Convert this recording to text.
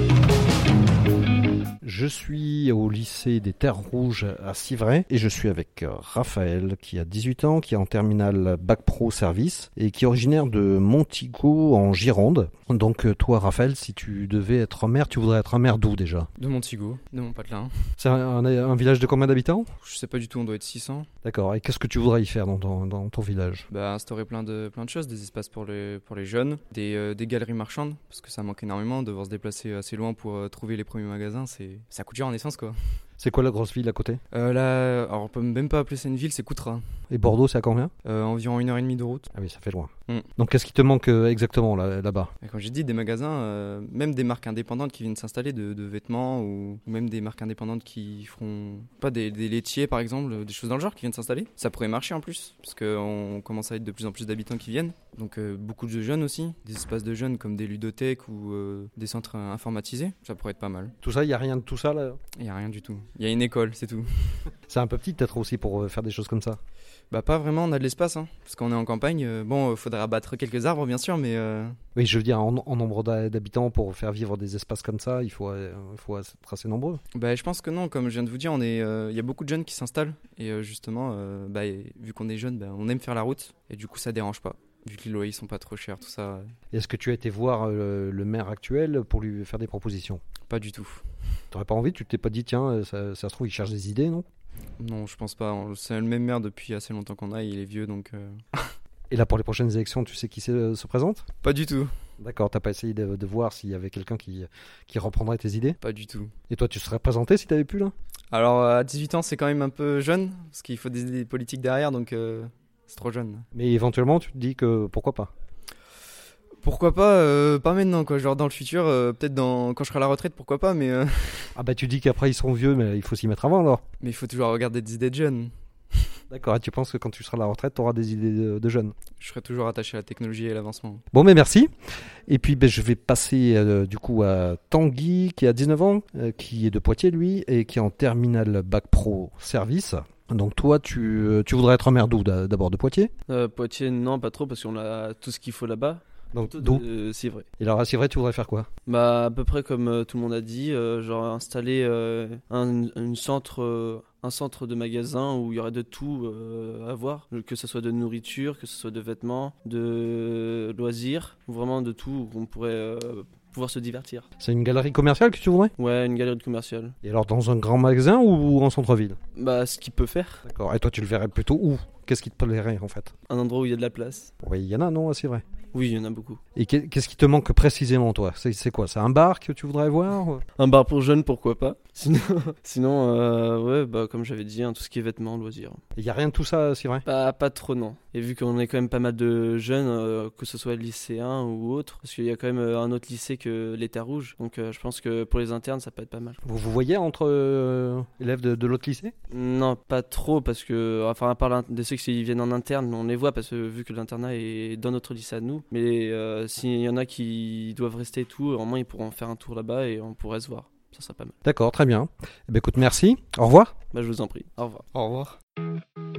Je suis au lycée des Terres Rouges à Civray et je suis avec euh, Raphaël qui a 18 ans, qui est en terminale Bac Pro Service et qui est originaire de Montigo en Gironde. Donc euh, toi Raphaël, si tu devais être un maire, tu voudrais être un maire d'où déjà De Montego, de mon patelin. C'est un, un- un village de combien d'habitants Je sais pas du tout, on doit être 600. D'accord, et qu'est-ce que tu voudrais y faire dans ton, dans ton village Bah, instaurer plein de, plein de choses, des espaces pour les, pour les jeunes, des, euh, des galeries marchandes, parce que ça manque énormément, devoir se déplacer assez loin pour euh, trouver les premiers magasins, c'est ça coûte cher en essence quoi. C'est quoi la grosse ville à côté Euh, là, alors on peut même pas appeler ça une ville, c'est Coutras. Et Bordeaux, c'est à combien Euh, environ une heure et demie de route. Ah oui, ça fait loin. Mm. Donc qu'est-ce qui te manque euh, exactement là- là-bas Et quand j'ai dit des magasins, euh, même des marques indépendantes qui viennent s'installer de, de vêtements ou, ou même des marques indépendantes qui feront pas des, des laitiers par exemple, euh, des choses dans le genre qui viennent s'installer, ça pourrait marcher en plus parce qu'on commence à être de plus en plus d'habitants qui viennent, donc euh, beaucoup de jeunes aussi, des espaces de jeunes comme des ludothèques ou euh, des centres euh, informatisés, ça pourrait être pas mal. Tout ça, il n'y a rien de tout ça là Il y a rien du tout, il y a une école, c'est tout. C'est un peu petit peut-être aussi pour euh, faire des choses comme ça. Bah pas vraiment, on a de l'espace hein, parce qu'on est en campagne. euh, bon, euh, faudra abattre quelques arbres bien sûr, mais euh, Oui, je veux dire, en, en nombre d'ha- d'habitants, pour faire vivre des espaces comme ça, il faut, euh, il faut être assez nombreux. Bah, je pense que non, comme je viens de vous dire, on est, euh, il y a beaucoup de jeunes qui s'installent et euh, justement, euh, bah, et vu qu'on est jeunes, bah, on aime faire la route et du coup ça dérange pas. Vu que les loyers sont pas trop chers, tout ça, euh, Est-ce que tu as été voir euh, le maire actuel pour lui faire des propositions pas du tout. T'aurais pas envie Tu t'es pas dit, tiens, euh, ça, ça se trouve, il cherche des idées, non Non, je pense pas. On- C'est le même maire depuis assez longtemps qu'on a, il est vieux donc. euh, Et là, pour les prochaines élections, tu sais qui se, se présente Pas du tout, D'accord, t'as pas essayé de, de voir s'il y avait quelqu'un qui, qui reprendrait tes idées pas du tout. Et toi, tu serais présenté si t'avais pu, là Alors euh, à 18 ans, c'est quand même un peu jeune parce qu'il faut des idées politiques derrière donc euh, c'est trop jeune. Mais éventuellement, tu te dis que pourquoi pas Pourquoi pas euh, Pas maintenant quoi, genre dans le futur, euh, peut-être dans... quand je serai à la retraite, pourquoi pas, mais euh, Ah bah, tu dis qu'après, ils sont vieux, mais il faut s'y mettre avant, alors mais il faut toujours regarder des idées de jeunes. D'accord, et tu penses que quand tu seras à la retraite, t'auras des idées de- de jeunes Je serai toujours attaché à la technologie et à l'avancement. Bon, mais merci. Et puis, ben, je vais passer euh, du coup à Tanguy, qui a 19 ans, euh, qui est de Poitiers, lui, et qui est en terminale bac pro service. Donc, toi, tu, euh, tu voudrais être un maire d'où d'a- d'abord de Poitiers Euh, Poitiers, non, pas trop, parce qu'on a tout ce qu'il faut là-bas. Donc, Plutôt de- d'où euh, C'est vrai. Et alors, c'est vrai, tu voudrais faire quoi Bah, à peu près comme euh, tout le monde a dit, euh, genre installer euh, un, une centre, euh, un centre de magasin où il y aurait de tout euh, à voir, que ce soit de nourriture, que ce soit de vêtements, de loisirs, vraiment de tout, où on pourrait euh, pouvoir se divertir. C'est une galerie commerciale que tu voudrais Ouais, une galerie de commercial. Et alors, dans un grand magasin ou en centre-ville Bah, ce qu'il peut faire, D'accord. Et toi, tu le verrais plutôt où Qu'est-ce qui te plairait en fait un endroit où il y a de la place. Oui, il y en a, non, Ah, c'est vrai. Oui, il y en a beaucoup. Et qu'est- qu'est-ce qui te manque précisément, toi C'est c'est quoi C'est un bar que tu voudrais voir Un bar pour jeunes, pourquoi pas. Sinon, sinon euh, ouais, bah, comme j'avais dit, hein, tout ce qui est vêtements, loisirs. Il n'y a rien de tout ça, c'est vrai Pas, pas trop, non. Et vu qu'on est quand même pas mal de jeunes, euh, que ce soit lycéens ou autres, parce qu'il y a quand même euh, un autre lycée que l'État Rouge, donc euh, je pense que pour les internes, ça peut être pas mal. Vous vous voyez entre euh, élèves de, de l'autre lycée Non, pas trop, parce que, enfin, à part l'in- de ceux qui viennent en interne, on les voit, parce que vu que l'internat est dans notre lycée à nous, mais euh, s'il y en a qui doivent rester et tout, au moins ils pourront faire un tour là-bas et on pourrait se voir. Ça serait pas mal. D'accord, très bien. Eh ben, écoute, merci. Au revoir. Bah, je vous en prie. Au revoir. Au revoir.